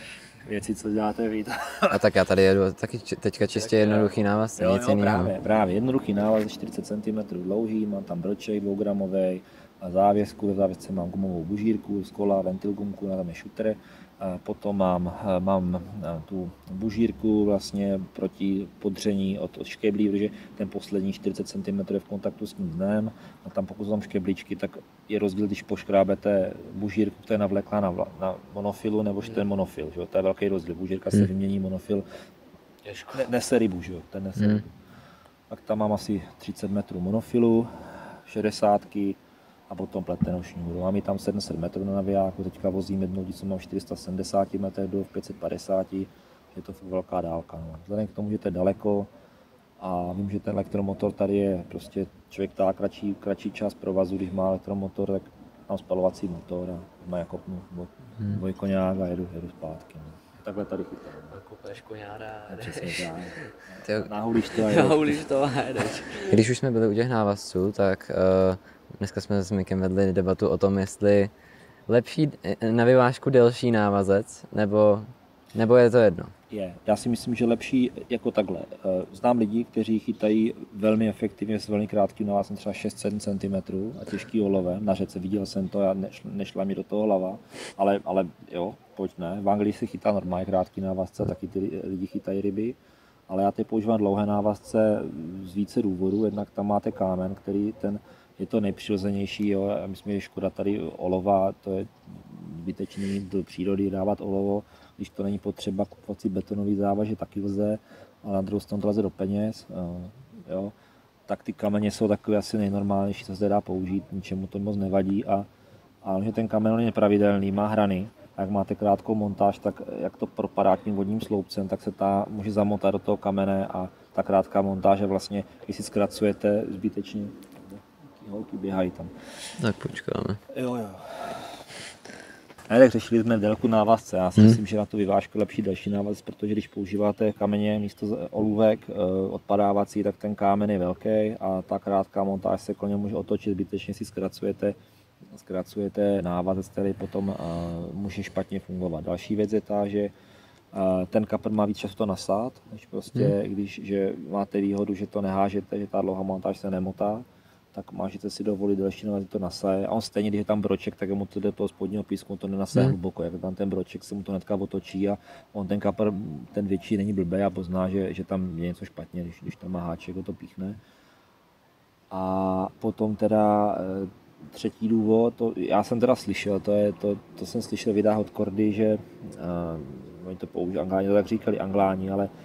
věci, co děláte vy, A tak já tady jedu taky teďka čistě jednoduchý návaz, Jo, nic jo, jiného. právě, právě. Jednoduchý návaz, 40 cm dlouhý, mám tam brček 2 gramový a závěsku, ve závěsce mám gumovou bužírku z kola, ventil gumku, na tam je šuter. A potom mám, mám tu bužírku vlastně proti podření od, od škeblí, protože ten poslední 40 cm je v kontaktu s tím dnem a tam pokud jsou tam škebličky, tak je rozdíl, když poškrábete bužírku, která je navleklá na, vla- na monofilu, nebo že ten monofil. Že? jo, To je velký rozdíl. Bužírka se Hmm. vymění, monofil ne, nese rybu, že ten nese Hmm. rybu. Tak tam mám asi 30 metrů monofilu, 60 a potom pletenou šňůru. Mám ji tam 700 metrů na navijáku, teďka vozím jednou, co mám 470 metrů, jdu v 550, je to velká dálka. No. Vzhledem k tomu, že to je daleko a vím, že ten elektromotor tady je prostě člověk tá kratší, kratší čas provazu, když má elektromotor, tak mám spalovací motor a má jako no, hmm. dvojkoňák a jedu, jedu zpátky. No. Takhle tady chytám. Kopeš koňára a Přesně tak. Ty- Nahulíš to a jedeš. Nahulíš to a jedeš. Když už jsme byli u těch návazců, tak uh, dneska jsme s Mikem vedli debatu o tom, jestli lepší eh, na vyvážku delší návazec, nebo, nebo je to jedno. Je. Já si myslím, že lepší jako takhle. Eh, Znám lidi, kteří chytají velmi efektivně s velmi krátkým návazem, třeba 6-7 cm a těžký olovem. Na řece viděl jsem to, já nešla, nešla mi do toho hlava, ale, ale jo, pojď ne. V Anglii se chytá normálně krátký návazce, taky ty li- lidi chytají ryby. Ale já teď používám dlouhé návazce z více důvodů. Jednak tam máte kámen, který ten je to nejpřirozenější. Jo. A myslím, že škoda tady olova, to je zbytečný do přírody dávat olovo, když to není potřeba kupovat si betonový závaže, taky lze, ale na druhou stranu to lze do peněz. Jo. Tak ty kameně jsou takové asi nejnormálnější, co se dá použít, ničemu to moc nevadí. A, a že ten kamen je pravidelný, má hrany, a jak máte krátkou montáž, tak jak to propadá tím vodním sloupcem, tak se ta může zamotat do toho kamene a ta krátká montáž je vlastně, když si zkracujete zbytečně, ty holky běhají tam. Tak počkáme. Jo, jo. Ne, tak řešili jsme délku návazce. Já si Hmm. myslím, že na tu vyvážku je lepší delší návaz, protože když používáte kameně místo olůvek eh, odpadávací, tak ten kámen je velký a ta krátká montáž se kolem může otočit, zbytečně si zkracujete, zkracujete návazec, který potom eh, může špatně fungovat. Další věc je ta, že eh, ten kapr má víc času to nasát, než prostě, když že máte výhodu, že to nehážete, že ta dlouhá montáž se nemotá, tak můžete si dovolit delší návaz, to nasaje. A on stejně, když je tam broček, tak mu to jde toho spodního písku, to nenasaje Hmm. hluboko. Jak tam ten broček, se mu to hnedka otočí a on ten kapr, ten větší není blbý a pozná, že, že tam je něco špatně, když, když tam má háček, to píchne. A potom teda eh, třetí důvod, to, já jsem teda slyšel, to, je, to, to jsem slyšel vydá od Kordy, že uh, oni to použili, angláni to tak říkali, angláni, ale